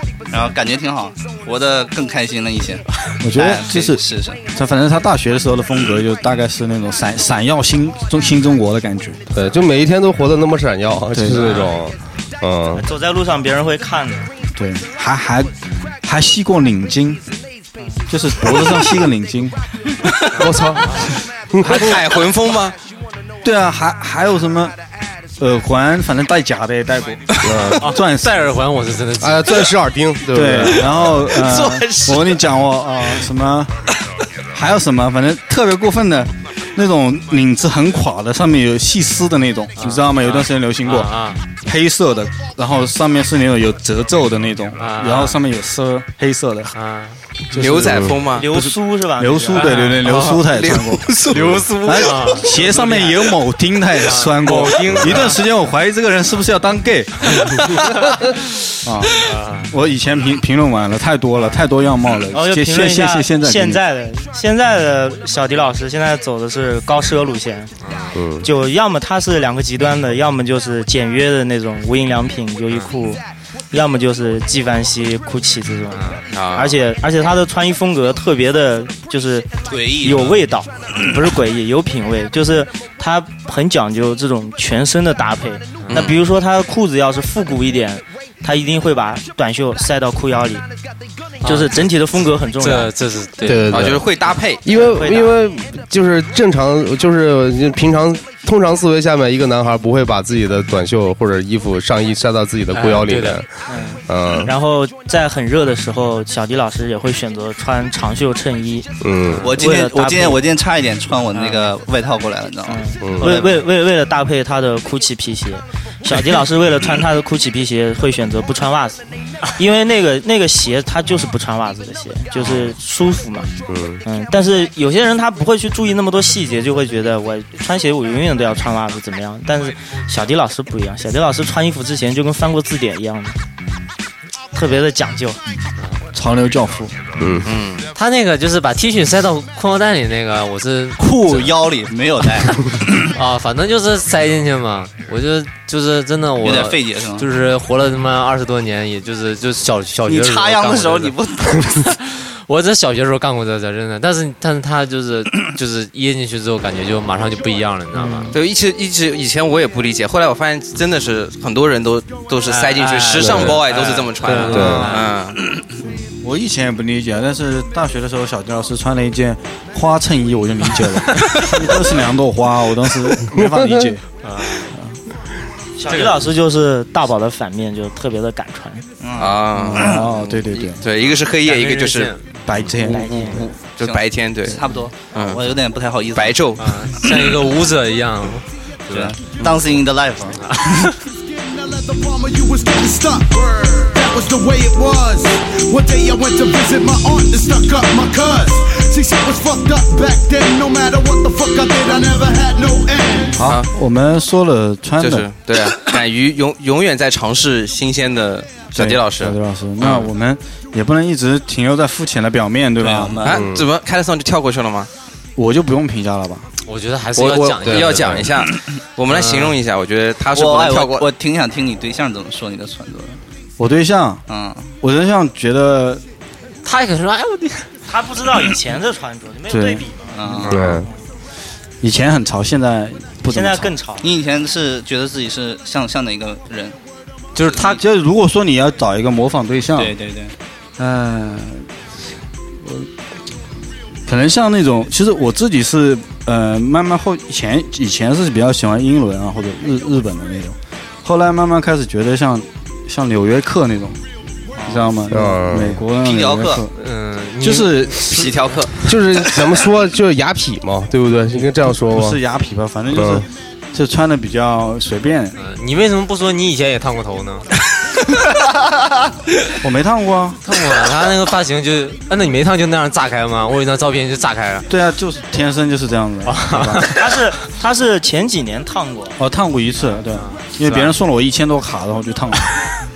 然后感觉挺好，活得更开心了一些。我觉得哎就对是是是，他，反正他大学的时候的风格就大概是那种闪闪耀新中新中国的感觉。对，就每一天都活得那么闪耀，就是那种，嗯，走在路上别人会看的，对，还还还系过领巾，就是脖子上系个领巾。我操，还海魂 风吗？对啊，还还有什么耳环，反正戴假的也戴过，钻石啊戴。耳环我是真的记，哎，钻石耳钉，对不对，然后呃钻，石我跟你讲哦，啊、什么，还有什么，反正特别过分的，那种领子很垮的，上面有细丝的那种，你知道吗？有一段时间流行过，啊黑色的，然后上面是那种有褶皱的那种，啊然后上面有丝，黑色的，啊，牛仔风吗？流苏是吧？流苏，对对对，流苏他也穿过，流苏哎，鞋上面也有铆钉，他也穿过，一段时间我怀疑这个人是不是要当 gay 啊！我以前评评论完了，太多了，太多样貌然后了，谢就哦评论谢一谢下谢现在现在的现在的小迪老师现在走的是高奢路线，就要么他是两个极端的，要么就是简约的那种无印良品、优衣库，要么就是纪梵希、GUCCI 这种。嗯啊而且而且他的穿衣风格特别的，就是诡异有味道，不是诡异，有品味，就是他很讲究这种全身的搭配。那比如说他的裤子要是复古一点，他一定会把短袖塞到裤腰里，就是整体的风格很重要这。这是对对对啊，对，就是会搭配。因为会的因为就是正常就是平常通常思维下面，一个男孩不会把自己的短袖或者衣服上衣塞到自己的裤腰里哎对面的，嗯然后在很热的时候，小迪老师也会选择穿长袖衬衣，嗯我今为天了搭配我今天我今天差一点穿我那个外套过来了，你知道吗？嗯为为为为了搭配他的 GUCCI 皮鞋。小迪老师为了穿他的 Gucci 皮鞋，会选择不穿袜子，因为那个那个鞋他就是不穿袜子的鞋，就是舒服嘛。嗯，嗯，但是有些人他不会去注意那么多细节，就会觉得我穿鞋我永远都要穿袜子怎么样？但是小迪老师不一样，小迪老师穿衣服之前就跟翻过字典一样的，特别的讲究。潮流教父，他那个就是把 T 恤塞到裤腰带里那个，我是裤腰里没有带，啊，反正就是塞进去嘛。我就就是真的我有点费解是吗？就是活了他妈二十多年，也就是就小小学你干过插秧的时候这你个不，我在小学时候干过这事，真的。但是但是他就是 就是掖进去之后，感觉就马上就不一样了，你知道嗯吗？对，一直一直以前我也不理解，后来我发现真的是很多人都都是塞进哎去，哎时尚对 boy 都是这么穿的。对对嗯，我以前也不理解，但是大学的时候，小迪老师穿了一件花衬衣，我就理解 了，都是两朵花，我当时没法理 解。小迪老师就是大宝的反面，就特别的敢穿。啊，哦，对对对，对，一个是黑夜，一个就是白天白天就白天，对，差不多，嗯我有点不太好意思。白昼。啊，像一个舞者一样。对，Dancing in the life， Another bomber, you was getting stuck. That was the way it was. One day I went to visit my aunt and stuck up my cuz. See, shit was fucked up back then. No matter what the fuck I did, I never had no end. 好，我们说了穿就是的，对啊，敢于永永远在尝试新鲜的小迪老师小迪老师，那我们也不能一直停留在肤浅的表面，对对我吧？啊们，怎么开了嗓就跳过去了吗？我就不用评价了吧？我觉得还是我要我讲一下，要讲 一下，我们来形容一下，我觉得他是不我能哎跳我过。我挺想听你对象怎么说你的穿着的。我对象，嗯，我对象觉得他也可能说，哎，我的他不知道以前的穿着，没有对对比嘛。嗯，对，以前很潮，现在不怎现么在潮更潮，你以前是觉得自己是像像哪个人？就是他，就是如果说你要找一个模仿对象，对对对，嗯，我可能像那种，其实我自己是，呃，慢慢后以前以前是比较喜欢英伦啊或者日日本的那种，后来慢慢开始觉得像像纽约客那种，你知道吗？嗯美国的皮条纽客约客，嗯，你就是皮条客，就是怎么说，就是雅痞嘛，对不对？应该这样说不吗？是雅痞吧，反正就是嗯就穿的比较随便，嗯你为什么不说你以前也烫 过头呢？我没烫过啊，烫过啊，他那个发型就，啊，那你没烫就那样炸开吗？我有一张照片就炸开了。对啊，就是天生就是这样子，对吧他是他是前几年烫过，哦，烫过一次，对，因为别人送了我一千多卡，然后就烫了。